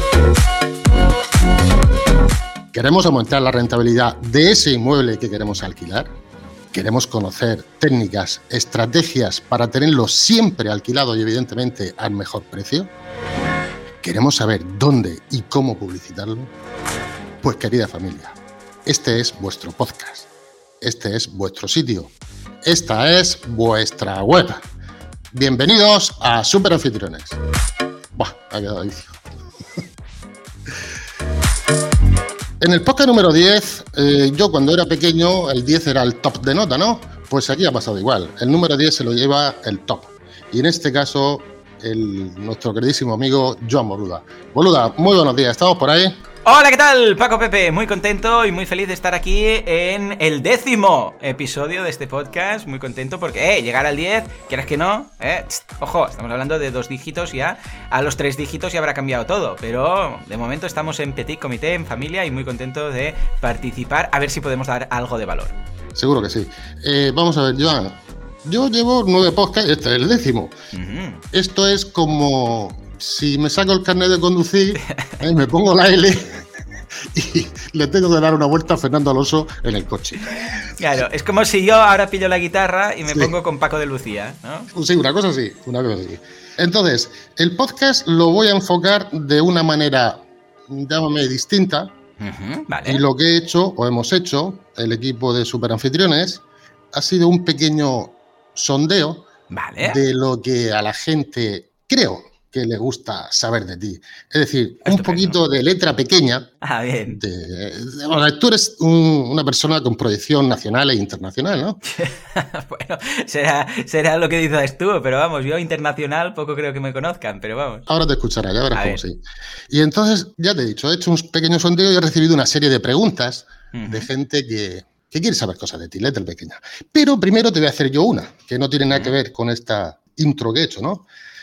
¿Queremos aumentar la rentabilidad de ese inmueble que queremos alquilar? ¿Queremos conocer técnicas, estrategias para tenerlo siempre alquilado y evidentemente al mejor precio? ¿Queremos saber dónde y cómo publicitarlo? Pues querida familia, este es vuestro podcast, este es vuestro sitio, esta es vuestra web. Bienvenidos a Super Anfitriones. Buah, ha quedado. En el podcast número 10, eh, yo cuando era pequeño, el 10 era el top de nota, ¿no? Pues aquí ha pasado igual. El número 10 se lo lleva el top. Y en este caso, nuestro queridísimo amigo Joan Boluda. Boluda, muy buenos días. ¿Estamos por ahí? Hola, ¿qué tal? Paco Pepe, muy contento y muy feliz de estar aquí en el décimo episodio de este podcast. Muy contento porque, eh, llegar al 10, quieras que no, eh, ojo, estamos hablando de dos dígitos ya. A los tres dígitos ya habrá cambiado todo, pero de momento estamos en petit comité, en familia y muy contento de participar, a ver si podemos dar algo de valor. Seguro que sí. Eh, vamos a ver, Joan. Yo llevo nueve podcasts, este es el décimo. Esto es como si me saco el carnet de conducir, eh, me pongo la L y le tengo que dar una vuelta a Fernando Alonso en el coche. Claro, es como si yo ahora pillo la guitarra y me pongo con Paco de Lucía, ¿no? Sí, una cosa así, una cosa así. Entonces, el podcast lo voy a enfocar de una manera, llámame, distinta. Y lo que he hecho, o hemos hecho, el equipo de Superanfitriones, ha sido un pequeño sondeo de lo que a la gente creo que le gusta saber de ti. Es decir, un poquito de letra pequeña. Ah, bien. tú eres una persona con proyección nacional e internacional, ¿no? bueno, será, será lo que dices tú, pero vamos, yo internacional poco creo que me conozcan, pero vamos. Ahora te escuchará, ya verás cómo sí. Y entonces, ya te he dicho, he hecho un pequeño sondeo y he recibido una serie de preguntas de gente que, que quiere saber cosas de ti, letra pequeña. Pero primero te voy a hacer yo una, que no tiene nada que ver con esta intro que he hecho, ¿no?